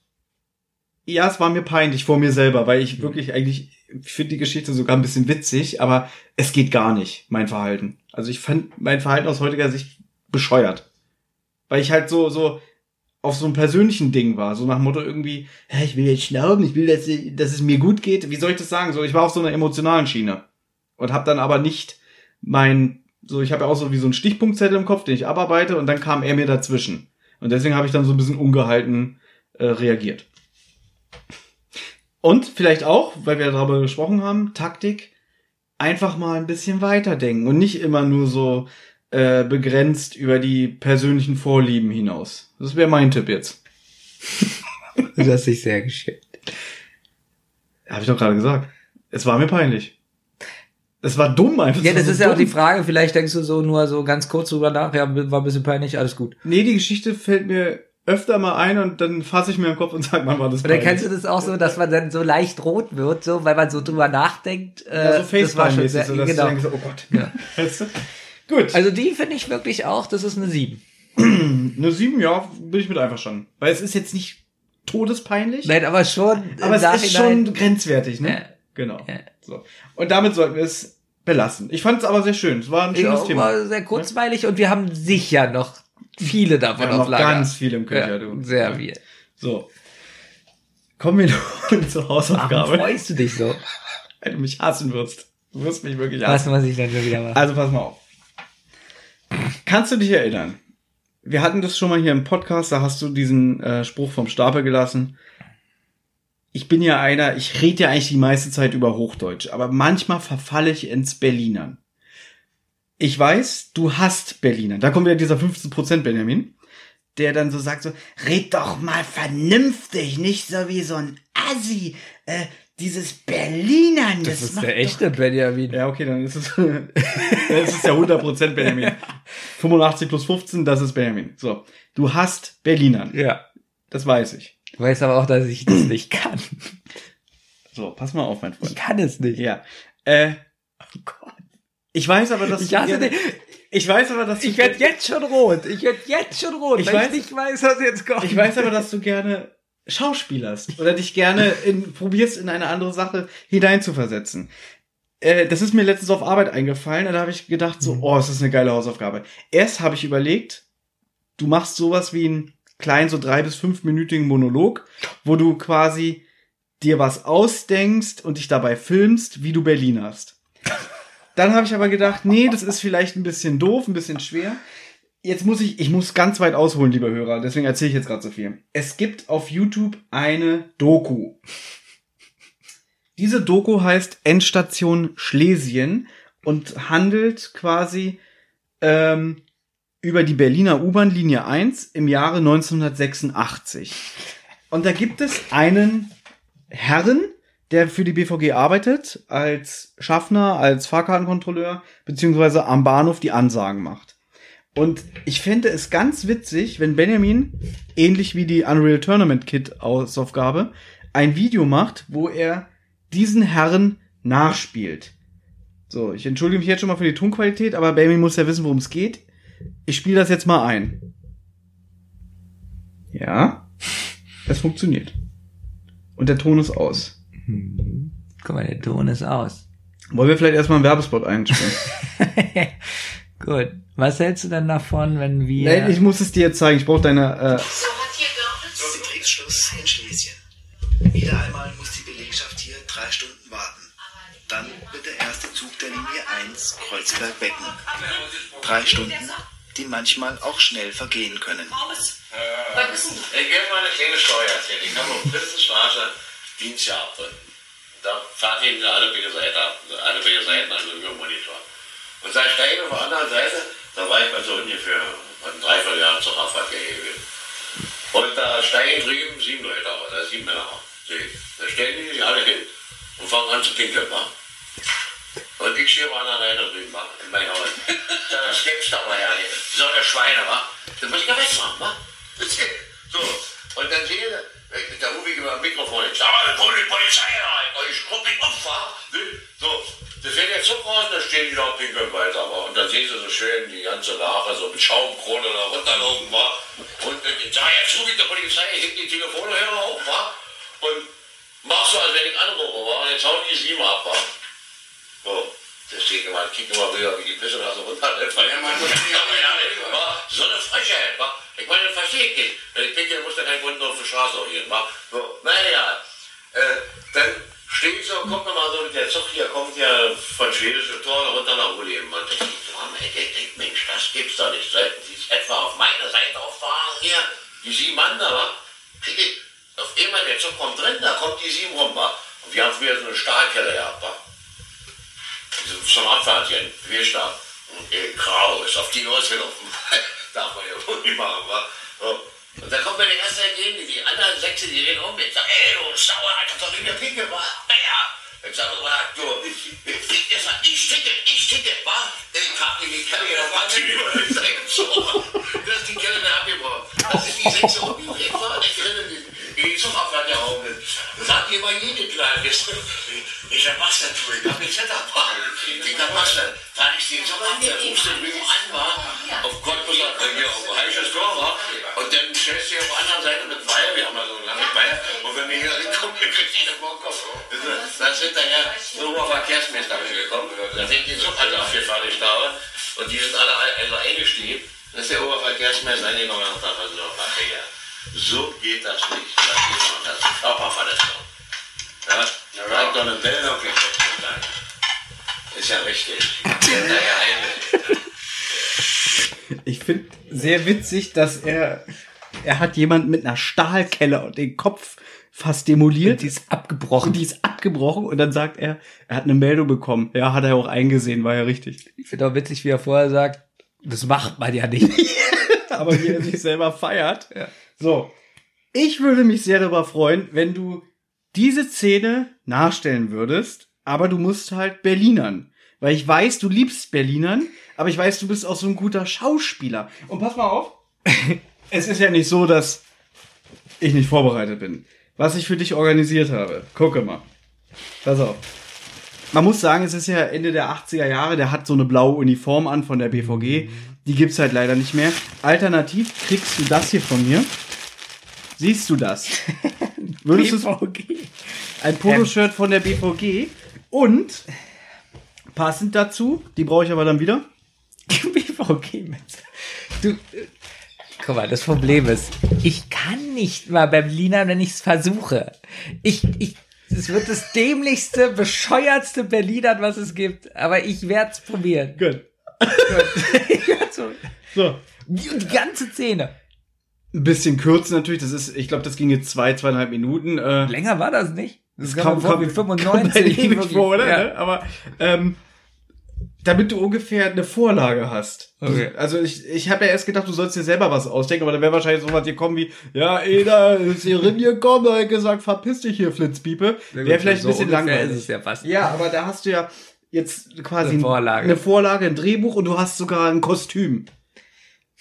Ja, es war mir peinlich vor mir selber, weil ich wirklich eigentlich, ich finde die Geschichte sogar ein bisschen witzig, aber es geht gar nicht, mein Verhalten. Also ich fand mein Verhalten aus heutiger Sicht bescheuert. Weil ich halt so, so auf so einem persönlichen Ding war, so nach Motto irgendwie, hä, ich will jetzt schnauben, ich will, dass, dass es mir gut geht. Wie soll ich das sagen? So, ich war auf so einer emotionalen Schiene und habe dann aber nicht mein, so, ich habe ja auch so wie so einen Stichpunktzettel im Kopf, den ich abarbeite und dann kam er mir dazwischen. Und deswegen habe ich dann so ein bisschen ungehalten äh, reagiert. Und vielleicht auch, weil wir darüber gesprochen haben, Taktik, einfach mal ein bisschen weiterdenken und nicht immer nur so äh, begrenzt über die persönlichen Vorlieben hinaus. Das wäre mein Tipp jetzt. Du hast dich sehr geschämt. Habe ich doch gerade gesagt. Es war mir peinlich. Es war dumm einfach. Ja, das so ist ja auch dumm. die Frage, vielleicht denkst du so nur so ganz kurz drüber nach, ja, war ein bisschen peinlich, alles gut. Nee, die Geschichte fällt mir öfter mal ein und dann fasse ich mir im Kopf und sag, man war das Und dann kennst du das auch so, dass man dann so leicht rot wird, so, weil man so drüber nachdenkt. Äh, Ja, so das war schon Facepalm-mäßig, sehr, so, dass du genau. denkst, oh Gott. Ja. Weißt du? Gut. Also die finde ich wirklich auch, das ist eine 7. Eine 7, ja, bin ich mit einverstanden. Weil es ist jetzt nicht todespeinlich. Nein, aber schon Aber es ist schon grenzwertig, ne? Ja. Genau. So. Und damit sollten wir es belassen. Ich fand es aber sehr schön. Es war ein schönes ja, Thema. war sehr kurzweilig und wir haben sicher noch viele davon Wir haben auf noch Lager. ganz viel im Köcher, ja, du. Sehr Ja. viel. So. Kommen wir nun zur Hausaufgabe. Warum freust du dich so? Wenn du mich hassen wirst. Du wirst mich wirklich Was hassen. muss ich dann schon wieder machen? Also pass mal auf. Kannst du dich erinnern? Wir hatten das schon mal hier im Podcast, da hast du diesen äh, Spruch vom Stapel gelassen. Ich bin ja einer, ich rede ja eigentlich die meiste Zeit über Hochdeutsch, aber manchmal verfalle ich ins Berlinern. Ich weiß, du hast Berlinern. Da kommt wieder dieser 15% Benjamin, der dann so sagt so, red doch mal vernünftig, nicht so wie so ein Assi. Äh, dieses Berlinern, das, das ist der doch echte Benjamin. ja, okay, dann ist es, dann ist es ja 100% Benjamin. 85 plus 15, das ist Benjamin. So, du hast Berlinern. Ja. Das weiß ich. Du weißt aber auch, dass ich das nicht kann. So, pass mal auf, mein Freund. Ich kann es nicht. Ja. Äh, oh Gott. Ich weiß aber, dass Ich du hasse gerne- dich. Ich weiß aber, dass du Ich werde jetzt schon rot. Ich werde jetzt schon rot, Ich weil weiß- ich nicht weiß, was jetzt kommt. Ich weiß aber, dass du gerne schauspielerst oder dich gerne in, probierst, in eine andere Sache hineinzuversetzen. Äh, das ist mir letztens auf Arbeit eingefallen und da habe ich gedacht, so, oh, das ist eine geile Hausaufgabe. Erst habe ich überlegt, du machst sowas wie einen kleinen, so drei bis fünfminütigen Monolog, wo du quasi dir was ausdenkst und dich dabei filmst, wie du Berlin hast. Dann habe ich aber gedacht, nee, das ist vielleicht ein bisschen doof, ein bisschen schwer. Jetzt muss ich, ich muss ganz weit ausholen, liebe Hörer, deswegen erzähle ich jetzt gerade so viel. Es gibt auf YouTube eine Doku. Diese Doku heißt Endstation Schlesien und handelt quasi ähm, über die Berliner U-Bahn-Linie 1 im Jahre 1986. Und da gibt es einen Herren, der für die BVG arbeitet, als Schaffner, als Fahrkartenkontrolleur, beziehungsweise am Bahnhof die Ansagen macht. Und ich fände es ganz witzig, wenn Benjamin, ähnlich wie die Unreal Tournament Kit Ausaufgabe, ein Video macht, wo er diesen Herren nachspielt. So, ich entschuldige mich jetzt schon mal für die Tonqualität, aber Benjamin muss ja wissen, worum es geht. Ich spiele das jetzt mal ein. Ja, es funktioniert. Und der Ton ist aus. Guck mal, der Ton ist aus. Wollen wir vielleicht erstmal einen Werbespot einspielen? Gut. Was hältst du denn davon, wenn wir. Nein, ich muss es dir jetzt zeigen. Ich brauche deine. Äh so hat hier so. so, die Kriegsschluss in Schlesien. Wieder einmal muss die Belegschaft hier drei Stunden warten. Dann wird der erste Zug der Linie 1 Kreuzberg-Becken. Drei Stunden, die manchmal auch schnell vergehen können. Äh, ich gebe mal eine kleine Steuer erzählen. Ich komme auf Prinzenstraße, Dienstjahre. Da fahrt ihr alle beide Seiten ab, alle beide Seiten, also über den Monitor. Und da steige ich auf der anderen Seite da war ich mal so ungefähr ein Dreivierteljahr zur Radverkehr gewesen. Und da steigen drüben sieben Leute aus, also sieben Männer aus. Da stellen die sich alle hin und fangen an zu pinkeln. wa? Und ich stehe anderen Seite drüben, wa? in mein Haus. Das gibt's doch mal ja nicht. So eine Schweine, wa? Das muss ich ja wegmachen, wa? So, und dann sehe ich, da rufe ich über ein Mikrofon, ich sage, alle Poli- Polizei rein, und ich gucke um, wa? So, das wird der Zug raus, da stehen die da und pinkeln weiter, wa? Und dann sehen sie so schön die ganze Lache so mit Schaumkrone da runterlaufen, wa? Und ich sage, jetzt ich der Polizei, ich heb die Telefonhörer auf, wa? Und mach so, als wenn ich anrufe, wa? Und jetzt hauen die sieben ab, wa? So, deswegen mal, kick immer wieder, wie die Pisse da so ja, man muss ja, ja, wa? So eine Frechheit, wa? Ich meine, das verstehe ich nicht. Wenn ich pinkeln muss, dann kein Grund auf die Straße auch gehen, wa? So, naja, äh, dann steht so, kommt nochmal so, der Zug hier kommt ja von schwedische Tor runter nach denke, so, Mann, ey, ich denk, Mensch, das gibt's doch nicht. Sollten Sie es etwa auf meine Seite auffahren hier? Die sieben Mann da, wa? Krieg ich, auf einmal, der Zug kommt drin, da kommt die sieben rum, wa? Und wir haben wieder so eine Stahlkelle gehabt, wa? Diese- Zum Abfahrt hier, Querstab. Und äh, grau ist auf die losgelaufen. Darf man ja wohl nicht machen, wa? So. Und dann kommt mir der erste entgegen, die anderen sechs, die reden um mich. Ich sag, ey, du Sauer, kannst doch nicht mehr pinkeln, wa? Ja. Ich sag, du, du, ich, ich, sag, ich ticke, ich ticke, wa? Ich hab die Kelle hier noch mal Ich sag, so, das ist die Kelle abgebrochen. Das ist die sechste umgedreht, wa? Ich renne die, die der Raum. Sagt ihr mal jede Kleine. Ich sag, was denn, du? Ich hab mich Zetter, wa? Ich sag, was denn? Fahr ich den Zug ab, der rufst den drüben an, wa? Auf Cottbus, hier auf Heiches Tor? Und dann stellst du dich auf der anderen Seite mit Weiher, wir haben ja so lange Weiher, und wenn wir hier reinkommen, dann kriegst du den Bockkopf. Da sind hinterher so Verkehrsmeister gekommen, da sind die Zughalter abgefertigt da, und die sind alle also eingestiegen. Dann ist der Oberverkehrsmeister eingekommen hat also, ach ja, so geht das nicht. Das ist das ist Körperverletzung. Ja, ja, hat doch eine auf Ist ja richtig. Ich finde sehr witzig, dass er er hat jemand mit einer Stahlkelle und den Kopf fast demoliert. Und die ist abgebrochen. Und die ist abgebrochen und dann sagt er, er hat eine Meldung bekommen. Ja, hat er auch eingesehen, war ja richtig. Ich finde auch witzig, wie er vorher sagt, das macht man ja nicht. Aber wie er sich selber feiert. So. Ich würde mich sehr darüber freuen, wenn du diese Szene nachstellen würdest, aber du musst halt Berlinern. Weil ich weiß, du liebst Berlinern, aber ich weiß, du bist auch so ein guter Schauspieler. Und pass mal auf. es ist ja nicht so, dass ich nicht vorbereitet bin. Was ich für dich organisiert habe. Gucke mal. Pass auf. Man muss sagen, es ist ja Ende der 80er Jahre, der hat so eine blaue Uniform an von der BVG. Die gibt's halt leider nicht mehr. Alternativ kriegst du das hier von mir. Siehst du das? Würdest du BVG. ein Poloshirt von der BVG und passend dazu, die brauche ich aber dann wieder. BVG mit. Du, äh, guck mal, das Problem ist, ich kann nicht mal beim Berliner, wenn ich es versuche. Ich, ich, es wird das dämlichste, bescheuertste Berliner, was es gibt. Aber ich werde es probieren. Gut. ich werd's probieren. So. Die, die ganze Szene. Ein bisschen kürzer natürlich, das ist, ich glaube, das ging jetzt zwei, zweieinhalb Minuten. Äh, Länger war das nicht. Das, Das kam kam, vor wie kam, 95. kam wirklich. vor, oder? Ja. Aber ähm, damit du ungefähr eine Vorlage hast. Okay. Also ich, ich habe ja erst gedacht, du sollst dir selber was ausdenken, aber dann wäre wahrscheinlich sowas hier kommen wie, ja, Eda ist hier reingekommen, er hat gesagt, verpiss dich hier, Flitzpiepe. Wäre vielleicht so ein bisschen langweilig. ist es ja fast. Ja, aber da hast du ja jetzt quasi Eine Vorlage. eine Vorlage, ein Drehbuch und du hast sogar ein Kostüm.